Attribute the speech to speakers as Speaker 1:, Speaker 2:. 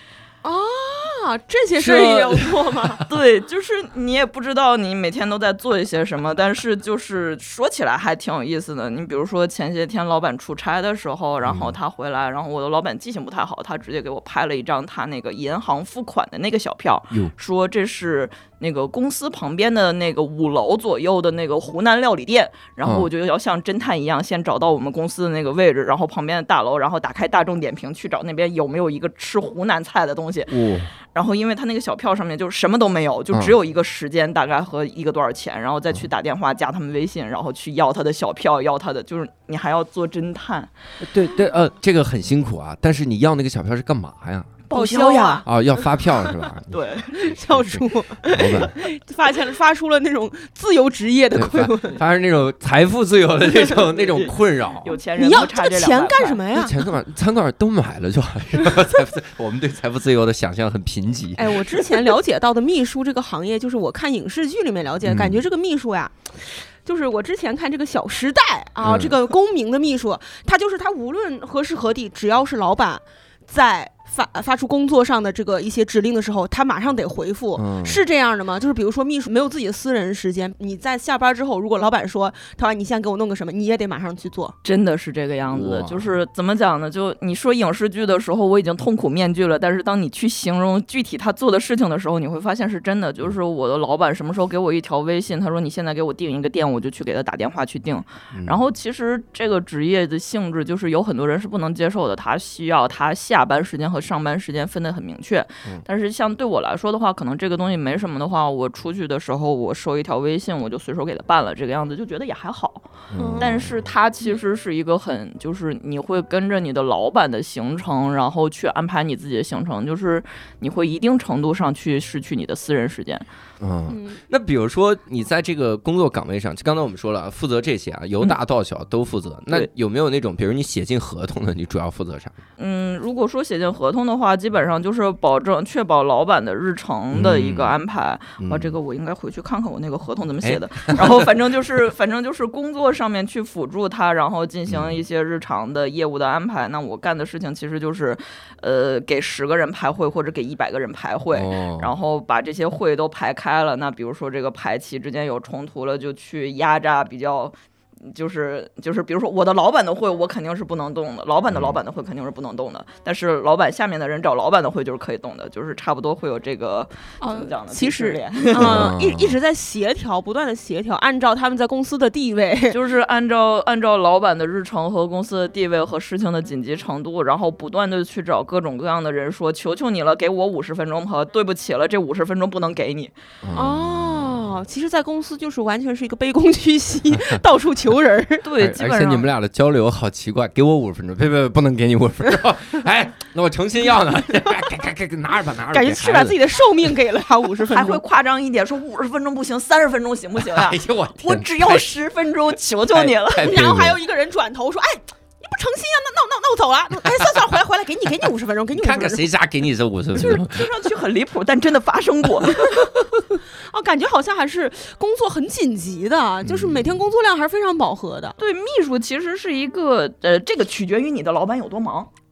Speaker 1: 啊，这些事儿也有做吗？
Speaker 2: 对，就是你也不知道你每天都在做一些什么，但是就是说起来还挺有意思的。你比如说前些天老板出差的时候，然后他回来，然后我的老板记性不太好，他直接给我拍了一张他那个银行付款的那个小票
Speaker 3: 哟，
Speaker 2: 说这是那个公司旁边的那个五楼左右的那个湖南料理店。然后我就要像侦探一样，先找到我们公司的那个位置，然后旁边的大楼，然后打开大众点评去找那边有没有一个吃湖南菜的东西。
Speaker 3: 哦，
Speaker 2: 然后因为他那个小票上面就什么都没有，就只有一个时间大概和一个多少钱，然后再去打电话加他们微信，然后去要他的小票，要他的就是你还要做侦探？
Speaker 3: 对对呃，这个很辛苦啊。但是你要那个小票是干嘛呀？
Speaker 1: 报销呀，
Speaker 3: 啊，要发票是吧
Speaker 2: 对，
Speaker 1: 教主
Speaker 3: 老板
Speaker 1: 发现了，发出了那种自由职业的
Speaker 3: 对
Speaker 1: 困惑。
Speaker 3: 发生那种财富自由的那种那种困扰。
Speaker 2: 有钱人
Speaker 1: 你要
Speaker 2: 不
Speaker 1: 这
Speaker 2: 差
Speaker 1: 个
Speaker 2: 这
Speaker 1: 钱干什
Speaker 2: 么？
Speaker 1: 么
Speaker 3: 那
Speaker 1: 呀？
Speaker 3: 钱干嘛？餐馆都买了就好了。是吧财富自我们对财富自由的想象很贫 瘠。
Speaker 1: 哎，我之前了解到的秘书这个行业，就是我看影视剧里面了解，
Speaker 3: 嗯
Speaker 1: 感觉这个秘书呀。就是我之前看这个《小时代》啊，
Speaker 3: 嗯
Speaker 1: 这个公明的秘书，他就是他无论何时何地，只要是老板在发发出工作上的这个一些指令的时候，他马上得回复。
Speaker 3: 嗯
Speaker 1: 是这样的吗？就是比如说，秘书没有自己的私人时间，你在下班之后，如果老板说他说你先给我弄个什么，你也得马上去做。
Speaker 2: 真的是这个样子的，
Speaker 3: 哇
Speaker 2: 就是怎么讲呢？就你说影视剧的时候，我已经痛苦面具了，但是当你去形容具体他做的事情的时候，你会发现是真的。就是我的老板什么时候给我一条微信，他说你现在给我订一个店，我就去给他打电话去订。
Speaker 3: 嗯
Speaker 2: 然后其实这个职业的性质就是有很多人是不能接受的，他需要他下班时间和上班时间分得很明确。
Speaker 3: 嗯
Speaker 2: 但是像对我来说的话，可能这个东西没什么的话，我出去的时候我收一条微信，我就随手给他办了，这个样子就觉得也还好。
Speaker 3: 嗯
Speaker 2: 但是它其实是一个很，就是你会跟着你的老板的行程，然后去安排你自己的行程，就是你会一定程度上去失去你的私人时间。
Speaker 3: 嗯，
Speaker 1: 嗯，
Speaker 3: 那比如说你在这个工作岗位上，就刚才我们说了啊，负责这些啊，由大到小都负责。那
Speaker 2: 嗯对
Speaker 3: 有没有那种，比如你写进合同的，你主要负责啥？
Speaker 2: 嗯，如果说写进合同的话，基本上就是保证确保老板的日程的一个安
Speaker 3: 嗯
Speaker 2: 排。
Speaker 3: 哎
Speaker 2: 啊，这个我应该回去看看我那个合同怎 么写的。然后反正就是，反正就是工作上面去辅助他，然后进
Speaker 3: 嗯
Speaker 2: 行一些日常的业务的安排。那我干的事情其实就是，呃，给十个人排会或者给一百个人排会。
Speaker 3: 哦
Speaker 2: 然后把这些会都排开了，那比如说这个排期之间有冲突了，就去压榨比较，就是就是，比如说我的老板的会，我肯定是不能动的，老板的
Speaker 3: 嗯
Speaker 2: 老板的会肯定是不能动的，但是老板下面的人找老板的会就是可以动的，就是差不多会有这个怎么讲呢？
Speaker 1: 其
Speaker 2: 鄙视
Speaker 1: 实
Speaker 2: 链
Speaker 1: 嗯，一
Speaker 3: 嗯
Speaker 1: 一直在协调，不断的协调，按照他们在公司的地位，
Speaker 2: 就是按照按照老板的日程和公司的地位和事情的紧急程度，然后不断的去找各种各样的人说，求求你了，给我五十分钟和对不起了，这五十分钟不能给你。
Speaker 1: 哦，其实，在公司就是完全是一个卑躬屈膝， 到处求人儿。
Speaker 2: 对，
Speaker 3: 而
Speaker 2: 基本
Speaker 3: 而且
Speaker 2: 上
Speaker 3: 你们俩的交流好奇怪，给我五十分钟，别别别，不能给你五十分钟。 哎，那我诚心要呢， 哎给给给给拿着吧，拿着吧。
Speaker 1: 感觉是把自
Speaker 3: 己。
Speaker 1: 己的寿命给了他五十分
Speaker 2: 还会
Speaker 1: 钟。
Speaker 2: 夸张一点，说五十分钟不行，三十分钟行不行呀、
Speaker 3: 哎呦我天
Speaker 2: 我只要
Speaker 3: 太
Speaker 2: 十分钟，求求你了。
Speaker 3: 太佩服
Speaker 1: 然后还有
Speaker 3: 了
Speaker 1: 一个人转头说：“哎，你不诚心啊？那那那那我走了。 哎，算了算了，回来回来，给你给你五十分钟，给你五十
Speaker 3: 看看
Speaker 1: 分钟。
Speaker 3: 谁家给你这五十分
Speaker 2: 就是
Speaker 3: 钟。
Speaker 2: 听上去很离谱，但真的发生过。
Speaker 1: 哦，感觉好像还是工作很紧急的，就是每天工作量还是非常饱和的。
Speaker 2: 对，秘书其实是一个，呃，这个取决于你的老板有多忙。